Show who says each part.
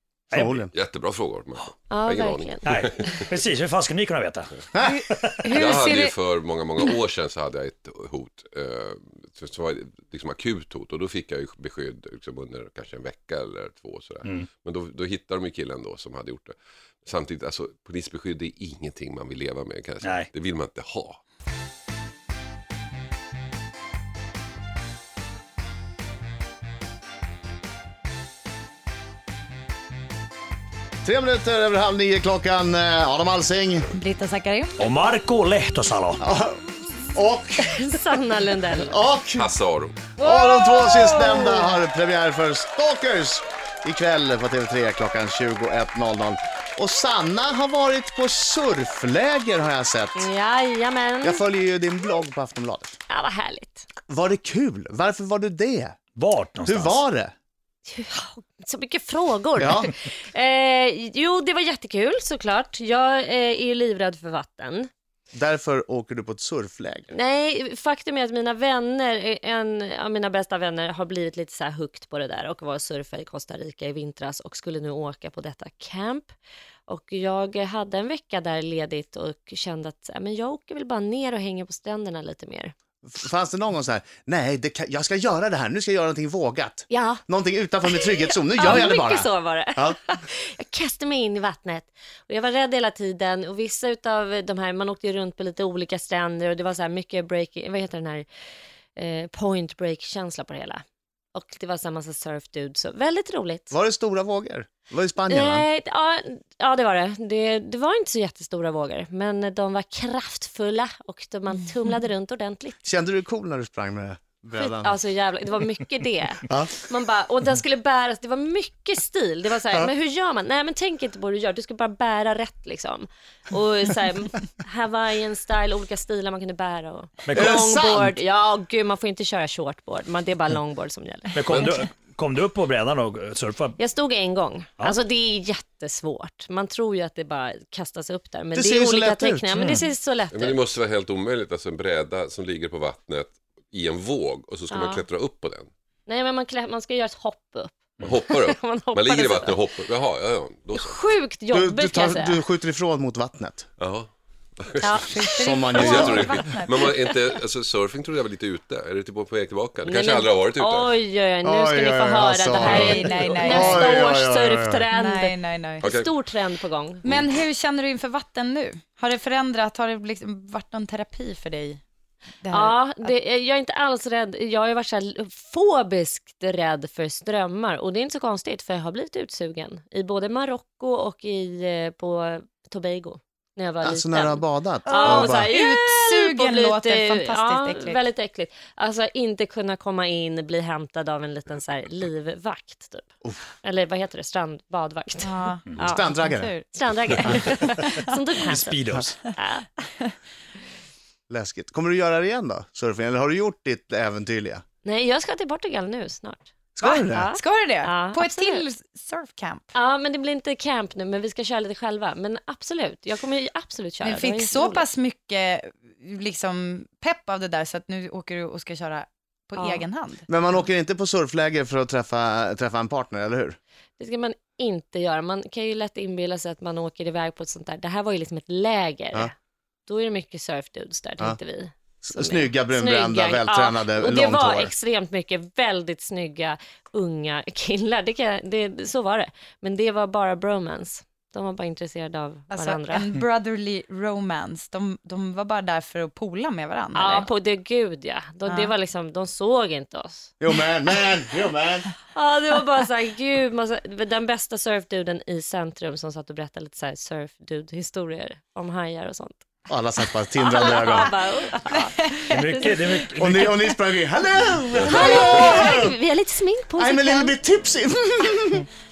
Speaker 1: Förmodligen.
Speaker 2: Jättebra frågor. Marco. Jag
Speaker 3: Ja,
Speaker 2: har ingen aning.
Speaker 3: verkligen.
Speaker 4: Nej, precis. Hur fan ska ni kunna veta?
Speaker 5: Hur
Speaker 2: jag
Speaker 5: ser
Speaker 2: hade ju
Speaker 5: det...
Speaker 2: för många, många år sedan så hade jag ett hot, eh, som var det liksom akut hot och då fick jag ju beskydd liksom under kanske en vecka eller två sådär. Men då, då hittade de ju killen då som hade gjort det. Samtidigt, alltså polisbeskydd det är ingenting man vill leva med kan jag säga.
Speaker 4: Nej.
Speaker 2: Det vill man inte ha.
Speaker 1: Tre minuter över halv nio klockan, eh, Adam eh, Alsing.
Speaker 5: Britta Zackari.
Speaker 4: Och Marco Lehtosalo.
Speaker 1: Och,
Speaker 3: Sanna Lundell.
Speaker 1: och,
Speaker 2: Hasse Aro.
Speaker 1: och de två sistnämnda har premiär för Stalkers ikväll på TV3 klockan 21.00. Och Sanna har varit på surfläger har jag sett.
Speaker 3: Jajamän.
Speaker 1: Jag följer ju din blogg på Aftonbladet.
Speaker 3: Ja, vad härligt.
Speaker 1: Var det kul? Varför var du det?
Speaker 4: Vart
Speaker 1: Hur
Speaker 4: någonstans?
Speaker 1: var det?
Speaker 3: Så mycket frågor.
Speaker 1: Ja.
Speaker 3: Eh, jo, det var jättekul såklart. Jag eh, är ju livrädd för vatten.
Speaker 1: Därför åker du på ett surfläger.
Speaker 3: Nej, faktum är att mina vänner, eh, en av mina bästa vänner har blivit lite så här hooked på det där och var och surfade i Costa Rica i vintras och skulle nu åka på detta camp. Och jag hade en vecka där ledigt och kände att äh, men jag åker väl bara ner och hänger på stränderna lite mer.
Speaker 1: F- Fanns det någon gång så här, nej, det kan, jag ska göra det här, nu ska jag göra någonting vågat.
Speaker 3: Ja,
Speaker 1: Någonting utanför min trygghetszon, nu gör jag det bara.
Speaker 3: mycket så var det.
Speaker 1: Ja.
Speaker 3: Jag kastade mig in i vattnet och jag var rädd hela tiden och vissa utav de här, man åkte ju runt på lite olika stränder och det var så här mycket break, vad heter den här, eh, point break-känsla på det hela. Och det var så här massa surf dudes, så väldigt roligt.
Speaker 1: Var det stora vågor? Det var i Spanien va?
Speaker 3: Nej, ja, ja, det var det. det. Det var inte så jättestora vågor, men de var kraftfulla och de, man tumlade runt ordentligt.
Speaker 1: Kände du dig cool när du sprang med brädan?
Speaker 3: Alltså jävla, det var mycket det.
Speaker 1: Ja.
Speaker 3: Man bara, och den skulle bäras, det var mycket stil. Det var så här, men hur gör man? Nej men tänk inte på hur du gör, du ska bara bära rätt liksom. Och så här, Hawaiian style, olika stilar man kunde bära och
Speaker 4: Men kom,
Speaker 3: longboard. Ja gud, man får inte köra shortboard, man, det är bara
Speaker 1: Mm.
Speaker 3: longboard som gäller.
Speaker 4: men kom, du, kom du upp på brädan och surfade?
Speaker 3: Jag stod en gång. Alltså det är jättesvårt. Man tror ju att det bara kastas upp där, men
Speaker 1: Det
Speaker 3: det,
Speaker 1: ser ju
Speaker 3: är
Speaker 1: så
Speaker 3: olika
Speaker 1: lätt ut. Mm.
Speaker 3: teckningar. Men det ser så lätt
Speaker 2: Ja, men det
Speaker 3: ut.
Speaker 2: måste vara helt omöjligt, alltså en bräda som ligger på vattnet i en våg och så ska man
Speaker 3: Ja.
Speaker 2: klättra upp på den.
Speaker 3: Nej men man, klä, man ska göra ett hopp upp.
Speaker 2: Man hoppar upp.
Speaker 3: Man
Speaker 2: man,
Speaker 3: hoppar
Speaker 2: ligger i
Speaker 3: så.
Speaker 2: vattnet och hoppar. Jaha, ja, ja, då så.
Speaker 3: Sjukt
Speaker 1: du,
Speaker 3: jobbigt
Speaker 1: du,
Speaker 3: kan jag säga.
Speaker 1: tar, du skjuter ifrån mot vattnet.
Speaker 2: Jaha.
Speaker 3: Ja.
Speaker 1: Som man
Speaker 2: Alltså, jag
Speaker 1: gör.
Speaker 2: tror det,
Speaker 5: vattnet.
Speaker 2: men man är inte, alltså, surfing tror jag var lite ute. Är det typ på väg tillbaka? Du
Speaker 3: Nej,
Speaker 2: kanske
Speaker 3: men-
Speaker 2: aldrig har varit ute?
Speaker 3: Oj, oj, oj, nu ska
Speaker 1: Oj,
Speaker 3: ni
Speaker 1: oj,
Speaker 3: få
Speaker 1: oj,
Speaker 3: höra.
Speaker 1: alltså.
Speaker 3: det här är
Speaker 5: Nej, nej, nej.
Speaker 3: nästa
Speaker 1: Oj, oj,
Speaker 3: års
Speaker 1: oj, oj, oj.
Speaker 3: surftrend.
Speaker 5: Nej, nej, nej.
Speaker 2: Okej.
Speaker 3: Stor trend på gång.
Speaker 5: Men
Speaker 1: Mm.
Speaker 5: hur känner du inför vatten nu? Har det förändrat? Har det liksom varit någon terapi för dig? Det här?
Speaker 3: Ja, det, jag är inte alls rädd. Jag har ju varit så här fobiskt rädd för strömmar och det är inte så konstigt för jag har blivit utsugen i både Marocko och i, eh, på Tobago när jag var
Speaker 1: Alltså
Speaker 3: liten.
Speaker 1: när du har badat.
Speaker 3: Ja, och så här,
Speaker 1: bara,
Speaker 3: hjälp! Och
Speaker 5: Utsugen
Speaker 3: blivit,
Speaker 5: låter
Speaker 3: eh,
Speaker 5: fantastiskt
Speaker 3: ja,
Speaker 5: äckligt.
Speaker 3: Väldigt äckligt. Alltså inte kunna komma in, bli hämtad av en liten så här, livvakt typ. Eller vad heter det? Strand, badvakt.
Speaker 5: Ja,
Speaker 3: Ja.
Speaker 1: Stranddraggare.
Speaker 5: tur.
Speaker 3: Strandägare. Som typ tog
Speaker 4: I
Speaker 3: chansen.
Speaker 4: Speedos.
Speaker 3: Ja.
Speaker 1: Läskigt. Kommer du göra det igen då? Surfing? Eller har du gjort ditt äventyrliga?
Speaker 3: Nej, jag ska till Portugal nu snart.
Speaker 1: Ska du det?
Speaker 3: Ja.
Speaker 5: Ska du det?
Speaker 3: Ja,
Speaker 5: på ett till
Speaker 3: absolut.
Speaker 5: surfcamp?
Speaker 3: Ja, men det blir inte camp nu, men vi ska köra lite själva. Men absolut, jag kommer ju absolut köra.
Speaker 5: Du
Speaker 3: Det var
Speaker 5: fick
Speaker 3: ju
Speaker 5: så
Speaker 3: roligt.
Speaker 5: pass mycket liksom, pepp av det där så att nu åker du och ska köra på
Speaker 3: Ja.
Speaker 5: egen hand.
Speaker 1: Men man åker inte på surfläger för att träffa, träffa en partner, eller hur?
Speaker 3: Det ska man inte göra. Man kan ju lätt inbilla sig att man åker iväg på ett sånt där. Det här var ju liksom ett läger.
Speaker 1: Ja.
Speaker 3: Då är det mycket surfdudes där, tänkte vi. Som är-
Speaker 1: snygga, brunbrända,
Speaker 3: snygga,
Speaker 1: vältränade,
Speaker 3: ja. Och det
Speaker 1: långt
Speaker 3: var
Speaker 1: hår.
Speaker 3: extremt mycket väldigt snygga unga killar. Det kan, jag- det, så var det. Men det var bara bromance. De var bara intresserade av
Speaker 5: Alltså
Speaker 3: varandra.
Speaker 5: en brotherly romance. De, de var bara där för att pola med varandra.
Speaker 3: Ja,
Speaker 5: eller?
Speaker 3: på det gud ja. De, Det var liksom, de såg inte oss.
Speaker 1: Jo men, men, jo men.
Speaker 3: Ja, det var bara så här, gud, massa, den bästa surfduden i centrum som satt och berättade lite så här surfdude-historier om hajar och sånt.
Speaker 1: Och alla satt bara tindrande ögon.
Speaker 3: Ja, bara, "Oh,
Speaker 4: Det är mycket, det är mycket.
Speaker 1: Och ni, och ni sprang in, hello!
Speaker 3: hallå, vi har lite smink på oss.
Speaker 1: I'm a little
Speaker 3: ikväll."
Speaker 1: bit tipsy.